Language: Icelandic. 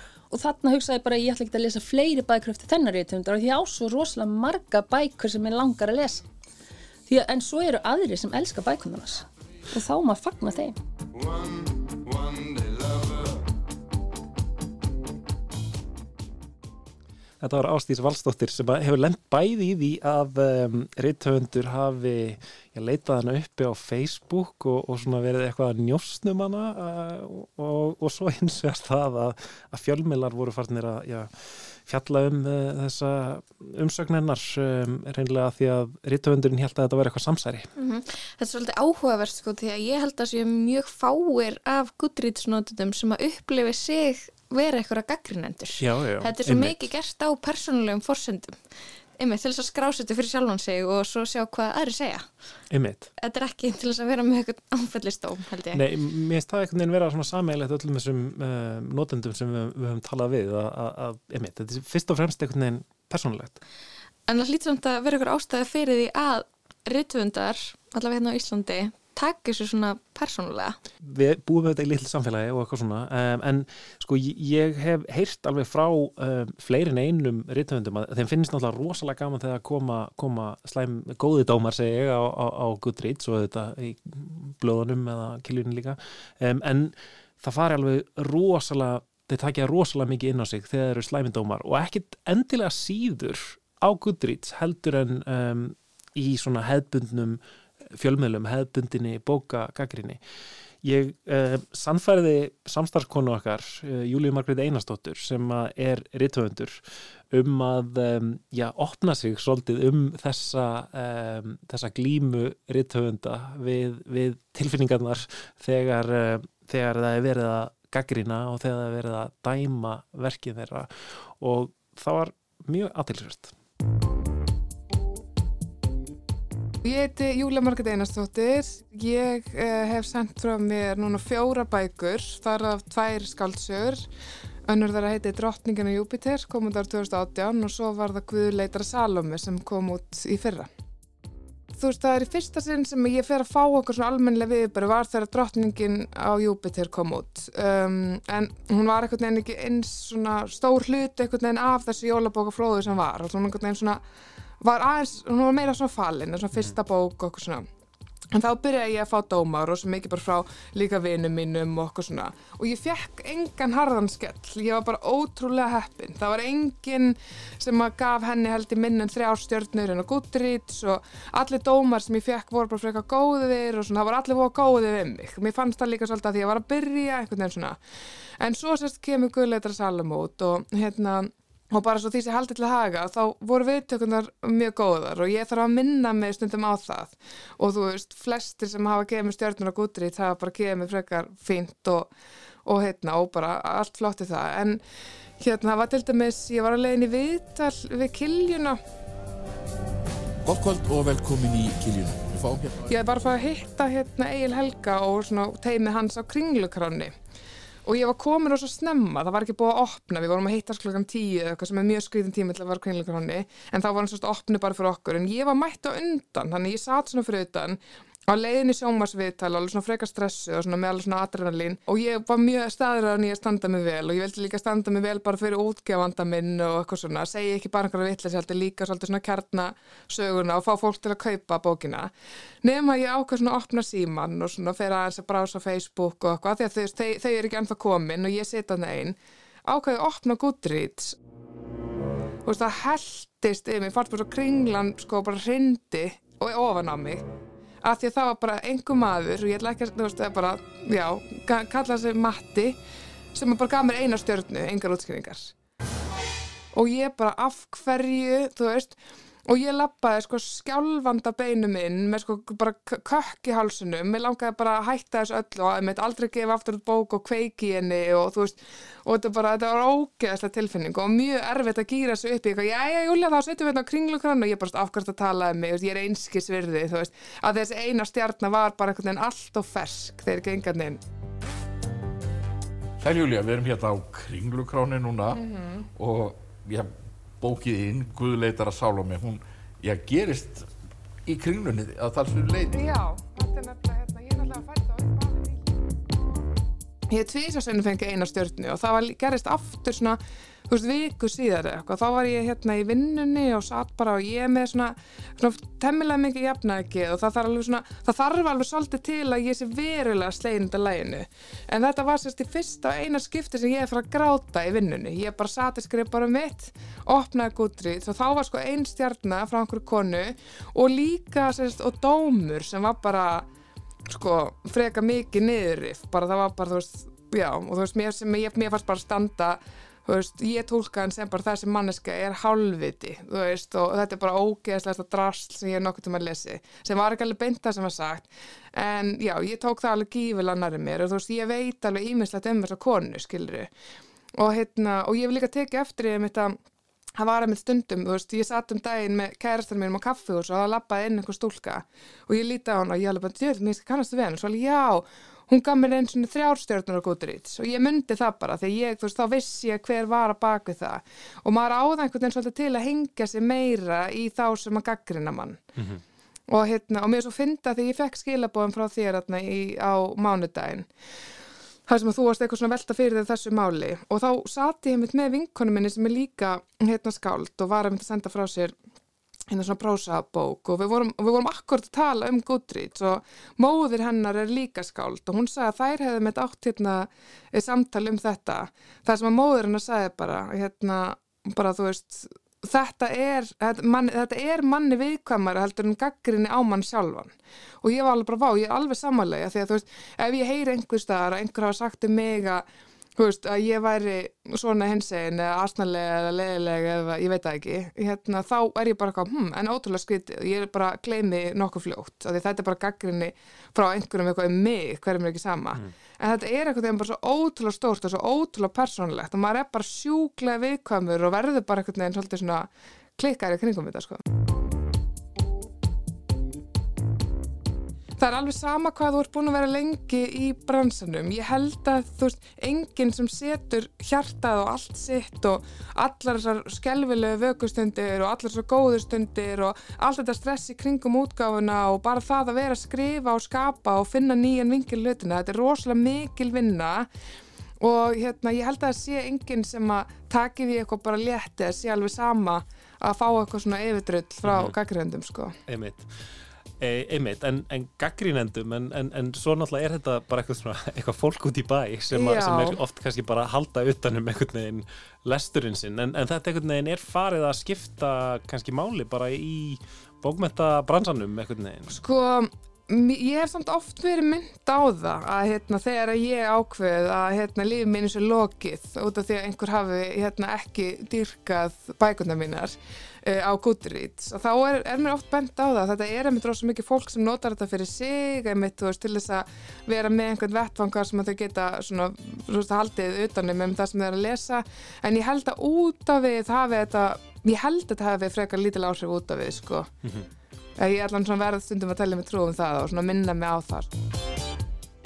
Og þarna hugsaði ég bara ég ætla ekki að lesa fleiri bækur eftir þennar rítumundar og því á svo rosalega marga bækur sem ég langar að lesa. Því að en svo eru aðri sem elska bækundarnas og þá maður fagna þeim Þetta var Ástís Valstóttir sem hefur lend bæði í því að um, reithöfundur hafi já, leitað hana uppi á Facebook og, og verið eitthvað njósnum hana uh, og, og svo hins vegar það að, að fjölmilar voru farnir að já, fjalla um uh, þessa umsögnennar um, reynlega því að reithöfundurinn held að þetta var eitthvað samsæri. Mm -hmm. Þetta er svolítið áhugavert sko því að ég held að séu mjög fáir af Goodreads-notutum sem að upplifi sig vera eitthvað gaggrinendur. Þetta er svo mikið gert á persónulegum forsendum einmitt til þess að skrásutu fyrir sjálfan sig og svo sjá hvað aðri segja. Einmitt. Þetta er ekki til þess að vera með eitthvað áfællistóm held ég. Nei, mér finnst það einhvern veginn vera svona sammeilegt öllum þessum uh, notendum sem við, við höfum talað við að, einmitt, þetta er fyrst og fremst einhvern veginn persónulegt. En það hlýtur samt að vera eitthvað ástæði fyrir því að rittvöndar, allavega hérna á Íslandi taka þessu svona persónulega. Við búum þetta í litlu samfélagi og eitthvað svona um, en sko ég hef heyrt alveg frá um, fleirin einum rítöfundum að þeim finnst náttúrulega rosalega gaman þegar koma, koma slæm góði dómar segi ég á, á, á Goodreads og þetta í blöðunum eða kiljunum líka. Um, en það fari alveg rosalega þeir takja rosalega mikið inn á sig þegar þeir eru slæmindómar og ekkit endilega síður á Goodreads heldur en í svona hefbundnum fjölmiðlum hefðbundinni bóka gaggrinni. Ég eh, sannfæriði samstarfskonu okkar, eh, Júlíu Margreit Einarstóttur, sem er rittöfundur um að um, já, opna sig svolítið um þessa, þessa glímu rittöfunda við, við tilfinningarnar þegar, þegar það er verið að gaggrina og þegar það er verið að dæma verkið þeirra og það var mjög aðtilsvært. Ég heiti Júlia Marget Einarstóttir. Ég eh, hef sendt frá mér núna fjóra bækur, þar af tvær skáldsögur. Önnur þar að heiti Drottningin og Júpiter, kom út árið 2018 og svo var það Guðleitar Salome sem kom út í fyrra. Þú veist, það er í fyrsta sinn sem ég fer að fá okkur svona almennilega viðbæri var þegar Drottningin á Júpiter kom út. Um, en hún var einhvern veginn ekki eins svona stór hlut einhvern veginn af þessu jólabókaflóðu sem var. Svona einhvern veginn svona var aðeins, hún var meira svona fallin svona fyrsta bók og okkur svona. En þá byrjaði ég að fá dómar og svo mikið bara frá líka vinum mínum og okkur svona. Og ég fekk engan harðan skell. Ég var bara ótrúlega heppin. Það var enginn sem að gaf henni held í minn en þrjá stjórnur en á Goodreads og allir dómar sem ég fekk voru bara freka góðir og svona. Það var allir voru góðir við mig. Mér fannst það líka svolítið að því að ég var að byrja einhvern veginn svona. En svo sérst kemur Guðleitra Salamót og hérna og bara svo því sem haldið til að haga þá voru viðtökunar mjög góðar og ég þarf að minna mig stundum á það. Og þú veist, flestir sem hafa gefið mér stjórnur á gútrið það hafa bara gefið mér frekar fínt og, og heitna og bara allt flott í það. En hérna var til dæmis, ég var að leiðin í viðtal við Kiljuna. Gótt kvöld og velkomin í Kiljuna. Hérna. Ég var bara að hitta hérna Egil Helga og teimi hans á kringlukráni og ég var komin og svo snemma, það var ekki búið að opna við vorum að hittast klokkan tíu eða eitthvað sem er mjög skriðin tími til að vera kringleikur honni en þá var hann svona opni bara fyrir okkur. En ég var mætt á undan þannig ég satt svona fyrir utan á leiðinni sjómasviðtal alveg svona frekar stressu og svona með alveg svona adrenalín. Og ég var mjög staður að nýja standa mig vel og ég vildi líka standa mig vel bara fyrir útgefanda minn og eitthvað svona. Segja ekki bara einhverja vittlis, heldur líka svolítið svona kjarnasöguna og fá fólk til að kaupa bókina. Nema ég ákveð svona að opna síman og svona fyrir aðeins að brása Facebook og eitthvað því að þau, þau, eru ekki ennþá komin og ég sita hann einn ákveði að opna Goodreads. Og það heldist yfir mig, fannst mér svo kringlan sko bara hrindi og ofan á mig að því að það var bara einhver maður og ég ætla ekki að, þú veist, það er bara, já, kalla sig Matti sem bara gaf mér eina stjörnu, engar útskynningar og ég bara af hverju, þú veist og ég lappaði sko skjálfanda beinu minn með sko bara kökk í hálsunum, mér langaði bara að hætta þessu öllu og að mitt aldrei gefa aftur út bók og kveiki henni og þú veist og þetta bara, þetta var ógeðslega tilfinning og mjög erfitt að gýra þessu upp í eitthvað, já, já, Júlia, þá setjum við hérna á kringlukrann og ég bara afhverst að tala um mig, ég er einskisvirði, þú veist, að þessi eina stjarnar var bara einhvern veginn allt og fersk þegar engan inn. Sæl Júlia, við erum hérna á kringlukráni núna Mm -hmm. og já, bókið inn, Guðleitar að Sálómi, hún, já, gerist í kringlunni að það svo leiti. Já, þetta er er nefnilega Ég hef tvísarsennu fengið eina stjörnu og það var, gerist aftur svona, þú veist, viku síðar eitthvað. Þá var ég hérna í vinnunni og satt bara og ég með svona, svona temmilega mikið jafnæki og það þarf alveg svona, það þarf alveg svolítið til að ég sé verulega slegin þetta læginu. En þetta var sérst í fyrsta og eina skipti sem ég er fyrir að gráta í vinnunni. Ég bara sati skrif bara mitt, opnaði Goodreads og þá var sko ein stjarnar frá einhverju konu og líka sérst og dómur sem var bara sko freka mikið niðurif bara það var bara þú veist já og þú veist mér sem ég, mér fannst bara standa þú veist ég tólka hann sem bara þessi manneska er hálfviti þú veist og þetta er bara ógeðslega drasl sem ég er nokkuð til að lesi sem var ekki alveg beint það sem var sagt. En já ég tók það alveg gífilega nærið mér og þú veist ég veit alveg ímislegt um þessa konu skiluru og hérna og ég vil líka tekið eftir ég mitt að það var að mitt stundum, þú veist, ég satt um daginn með kærastar mínum á kaffihús og það lappaði inn einhver stúlka. Og ég líti á hann og ég alveg bara, djöð, mér skal kannastu við hann og svo alveg, já, hún gaf mér einn svona þrjárstjörnur á Goodreads. Og ég myndi það bara því ég, þú veist, þá vissi ég hver var að baka það. Og maður áða einhvern veginn svolítið til að hengja sig meira í þá sem að gaggrina mann. Og hérna, og mér svo fynda því ég fekk skilabóðum frá þér hérna í, þar sem að þú varst eitthvað svona velta fyrir þér þessu máli. Og þá sati ég mitt með vinkonu minni sem er líka hérna skáld og var að mynda að senda frá sér hérna svona prósabók. Og við vorum, vorum akkurat að tala um Goodreads og móðir hennar er líka skáld og hún sagði að þær hefði með átt hérna samtali um þetta. Þar sem að móðir hennar sagði bara hérna bara þú veist þetta er, þetta, man, þetta er manni viðkvæmari heldur en gaggrinni á mann sjálfan. Og ég var alveg bara vá, ég er alveg samanlega því að þú veist, ef ég heyri einhver staðar að einhver hafa sagt um mig að þú veist, að ég væri svona hinsegin eða asnalega eða leðilega eða ég veit það ekki, hérna, þá er ég bara eitthvað, hm, en ótrúlega skrítið. Ég er bara að gleymi nokkuð fljótt af því þetta er bara gaggrinni frá einhverjum eitthvað um mig, hverjum er ekki sama. En þetta er eitthvað þegar bara svo ótrúlega stórt og svo ótrúlega persónlegt og maður er bara sjúklega viðkvæmur og verður bara eitthvað neginn svolítið svona klikkar í kringum þetta sko Það er alveg sama hvað þú ert búin að vera lengi í bransanum. Ég held að þú veist, enginn sem setur hjartað og allt sitt og allar þessar skelvilegu vökustundir og allar þessar góðustundir og allt þetta stress í kringum útgáfuna og bara það að vera að skrifa og skapa og finna nýjan vingil hlutina. Þetta er rosalega mikil vinna og hérna, ég held að það sé enginn sem að taki því eitthvað bara létti að sé alveg sama að fá eitthvað svona yfirdrull frá mm -hmm. gaggröndum sko. Einmitt. E, einmitt, en, en gaggrínendum en, en, en svo náttúrulega er þetta bara eitthvað, svona, eitthvað fólk út í bæ sem, a, sem er oft kannski bara að halda utanum einhvern veginn lesturinn sinn. En, en þetta einhvern veginn er farið að skipta kannski máli bara í bókmenta bransanum einhvern veginn. Sko, ég hef samt oft verið mynd á það að hérna, þegar ég ákveð að hérna, lífið mín er svo lokið út af því að einhver hafi hérna, ekki dýrkað bækuna mínar á Goodreads og þá er, er mér oft bent á það þetta er einmitt rosa mikið fólk sem notar þetta fyrir sig einmitt veist til þess að vera með einhvern vettfangar sem þau geta svona, svona haldið utanum um það sem þau er að lesa en ég held að út af við hafi þetta ég held að þetta hafi frekar lítil áhrif út af við sko mm -hmm. Ég er allan svona verð stundum að tellja mig trú um það og svona minna mig á þar.